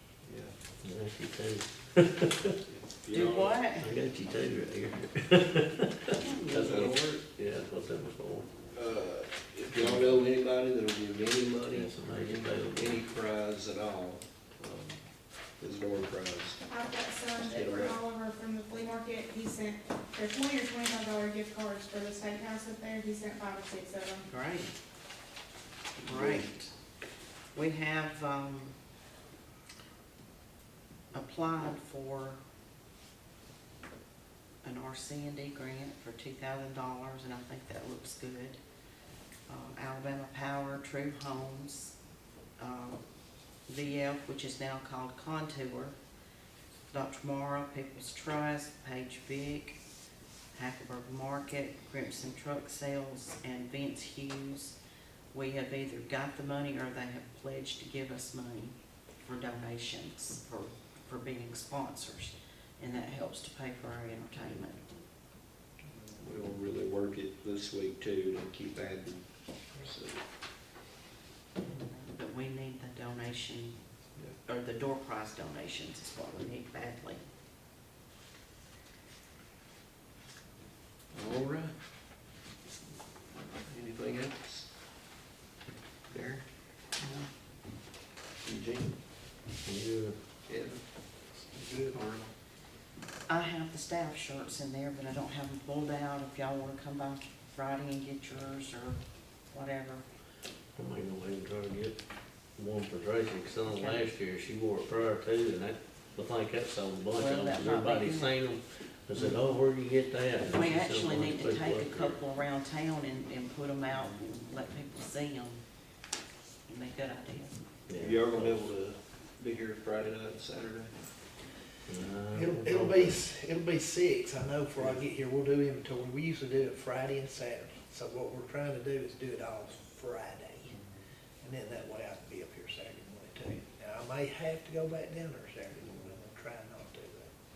Yeah. I got you too. If Do y'all- what? I got you too right here. Good what- Lord. Yeah, that's what that was for. Uh, If y'all know anybody that'll give any money, Yes, or I give do. any prize at all, um, is door prize. I've got some that were Oliver from the flea market, he sent, they're twenty or twenty-five dollar gift cards for the steakhouse up there, he sent five or six of them. Great. Great. We have, um, applied for an RCND grant for two thousand dollars, and I think that looks good. Um, Alabama Power, True Homes, um, VF, which is now called Contour, Dr. Mara, People's Trust, Page Vic, Hackleburg Market, Crimson Truck Sales, and Vince Hughes. We have either got the money or they have pledged to give us money for donations, for, for being sponsors. And that helps to pay for our entertainment. We'll really work it this week too, to keep adding, so. But we need the donation, or the door prize donations is what we need badly. All right. Anything else? There, Eugene, Yeah. Kevin? Good. Arnold? I have the staff shirts in there, but I don't have them pulled out. If y'all wanna come by Friday and get yours or whatever. I'm gonna go ahead and try to get one for Tracy, cause I know last year she wore it prior to, and that, I think that sold a bunch Well, of them, that 'cause might be everybody good. seen them. I said, oh, where do you get that? And We she sold a actually bunch need of to people take a up there. couple around town and, and put them out and let people see them. It'd be a good idea. Yeah. Y'all gonna be able to be here Friday night, Saturday? Uh, No, It'll, it'll be, it'll be six, I know, before I get here, we'll do inventory, we used to do it Friday and Saturday, so what we're trying to do is do it all Friday. And then that way I can be up here Saturday morning too. Now, I may have to go back down there Saturday morning, I'm trying not to, Okay.